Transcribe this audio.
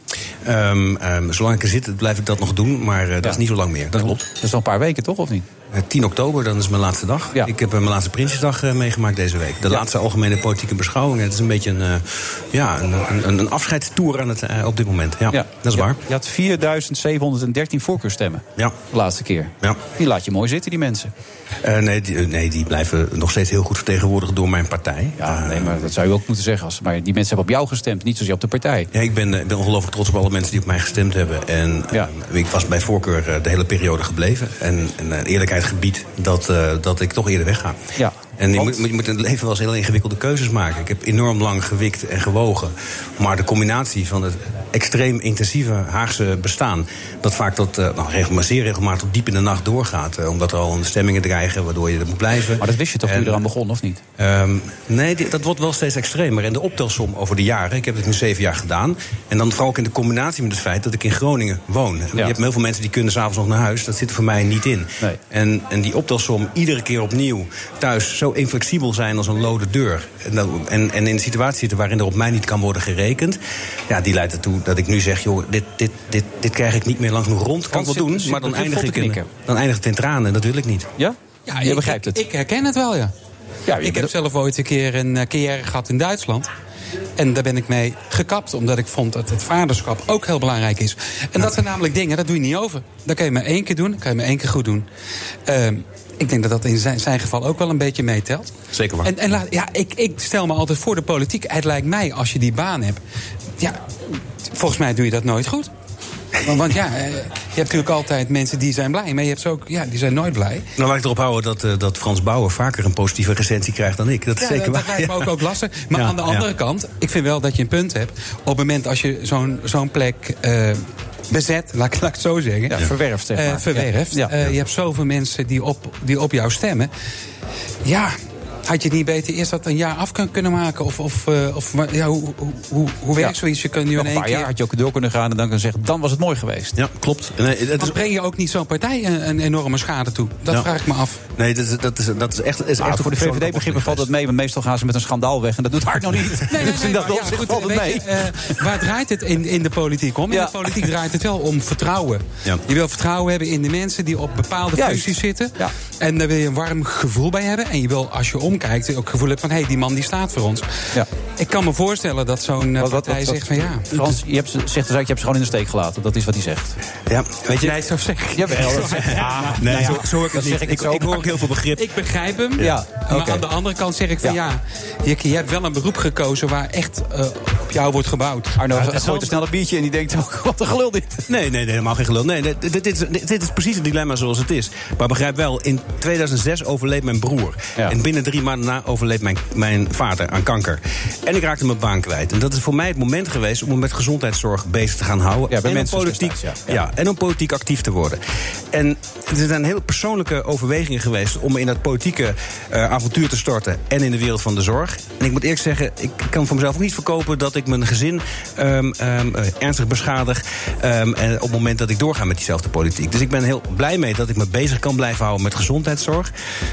zolang ik er zit, blijf ik dat nog doen. Maar eh, dat Ja. is niet zo lang meer. Dat klopt. Dat is nog een paar weken, toch? Of niet? 10 oktober, dan is mijn laatste dag. Ik heb eh, mijn laatste Prinsjesdag eh, meegemaakt deze week. De laatste algemene politieke beschouwing. Het is een beetje een, eh, ja, een, een, een afscheidstoer aan het, eh, op dit moment. Ja, dat is Ja, waar. Je had 4713 voorkeurstemmen. Ja. De laatste keer. Ja. Die laat je mooi zitten, die mensen. Eh, nee, die, eh, nee, die blijven nog steeds heel goed vertegenwoordigd door mijn partij. Ja, nee, maar dat zou je ook moeten zeggen. Als, maar die mensen hebben op jou gestemd, niet zozeer op de partij. Ja, ik ben, eh, ik ben ongelooflijk trots op alle mensen die op mij gestemd hebben. En eh, ik was bij voorkeur eh, de hele periode gebleven. En, en eh, eerlijkheid gebied dat, eh, dat ik toch eerder wegga. Ja. En je moet, je moet in het leven wel eens heel ingewikkelde keuzes maken. Ik heb enorm lang gewikt en gewogen. Maar de combinatie van het extreem intensieve Haagse bestaan... dat vaak tot, eh, nou, regelmatig, zeer regelmatig tot diep in de nacht doorgaat. eh, omdat er al stemmingen dreigen waardoor je er moet blijven. Maar dat wist je toch hoe En- je eraan begon, of niet? Ehm, nee, die- dat wordt wel steeds extremer. En de optelsom over de jaren, ik heb het nu zeven jaar gedaan. En dan vooral ook in de combinatie met het feit dat ik in Groningen woon. En Je hebt heel veel mensen die kunnen s'avonds nog naar huis. Dat zit er voor mij niet in. En, en die optelsom iedere keer opnieuw thuis zo inflexibel zijn als een lode deur. En, dan- en, en in de situatie zitten waarin er op mij niet kan worden gerekend. Ja, die leidt ertoe dat ik nu zeg, joh, dit, dit, dit, dit krijg ik niet meer lang genoeg rond. Kan ik wel Zit- doen, zit maar dan begin eindig, vol ik te in, knikken. dan eindigt het in tranen. En dat wil ik niet. Ja? Ja, je begrijpt het. Ik herken het wel, ja. ik heb zelf ooit een keer een eh, carrière gehad in Duitsland. En daar ben ik mee gekapt, omdat ik vond dat het vaderschap ook heel belangrijk is. En dat zijn namelijk dingen, dat doe je niet over. Dat kan je maar één keer doen, dat kan je maar één keer goed doen. Ehm, ik denk dat dat in zijn, zijn geval ook wel een beetje meetelt. Zeker waar. En, en laat- ja, ik, ik stel me altijd voor de politiek. Het lijkt mij, als je die baan hebt... Ja, volgens mij doe je dat nooit goed. Want, want ja, eh, je hebt natuurlijk altijd mensen die zijn blij. Maar je hebt ze ook, ja, die zijn nooit blij. Nou, laat ik erop houden dat, eh, dat Frans Bauer vaker een positieve recensie krijgt dan ik. Dat is Ja, dat, zeker waar. dat lijkt me ook, ook lastig. Maar Ja, aan de andere ja. kant, ik vind wel dat je een punt hebt. Op het moment als je zo'n zo'n plek eh, bezet, laat, ik- laat ik het zo zeggen. Ja, verwerft, zeg Eh, maar. verwerft. Ja. Ja. Eh, je hebt zoveel mensen die op, die op jou stemmen. Ja, had je het niet beter eerst dat een jaar af kun- kunnen maken? Of, of, eh, of wa- ja, hoe, hoe, hoe, hoe werkt Ja. zoiets? Je kunt nu Nog in een één paar keer... jaar had je ook door kunnen gaan en dan kunnen zeggen... dan was het mooi geweest. Ja, klopt. Nee, Dan breng je ook niet zo'n partij een, een enorme schade toe. Dat Ja. vraag ik me af. Nee, dat is, dat is, dat is echt, is Maar echt voor de VVD-begrippen valt dat mee, maar meestal gaan ze met een schandaal weg. En dat doet Hart nog niet. Dus Nee, nee, nee, dat maar ja, opzicht goed, valt het weet mee. je, eh, waar draait het in, in de politiek om? In Ja. de politiek draait het wel om vertrouwen. Je wil vertrouwen hebben in de mensen die op bepaalde Juist. functies zitten. En daar wil je een warm gevoel bij hebben. En je wil, als je omkijkt, ook het gevoel hebben van... hé, hey, die man die staat voor ons. Ik kan me voorstellen dat zo'n eh, partij zegt van ja. Frans, je hebt ze, zegt dus eigenlijk, je hebt ze gewoon in de steek gelaten. Dat is wat hij zegt. Ja, weet je, nee, zo zeg ik. Jawel, dat zeg ik. Ah, nee, nou ja, zo, zo hoor ik dat het niet. zeg ik Ik, niet ik, zo, hoor maar- ook heel veel begrip. Ik begrijp hem. Ja, oké. Maar aan de andere kant zeg ik van ja, je, je hebt wel een beroep gekozen waar echt eh, op jou wordt gebouwd. Arno gooit er snel een biertje en die denkt ook, wat een gelul dit. Nee, nee, nee helemaal geen gelul. Nee, nee, dit, dit is, dit, dit is precies het dilemma zoals het is. Maar begrijp wel, in 2006 overleed mijn broer. En binnen drie maanden na overleed mijn, mijn vader aan kanker. En ik raakte mijn baan kwijt. En dat is voor mij het moment geweest om me met gezondheidszorg bezig te gaan houden. bij en, om mensen politiek, destijds, ja. ja. en om politiek actief te worden. En er zijn hele persoonlijke overwegingen geweest... om me in dat politieke eh, avontuur te storten en in de wereld van de zorg. En ik moet eerlijk zeggen, ik kan voor mezelf ook niet verkopen... dat ik mijn gezin ehm, ehm, eh, ernstig beschadig... ehm, en op het moment dat ik doorga met diezelfde politiek. Dus ik ben heel blij mee dat ik me bezig kan blijven houden met gezondheidszorg.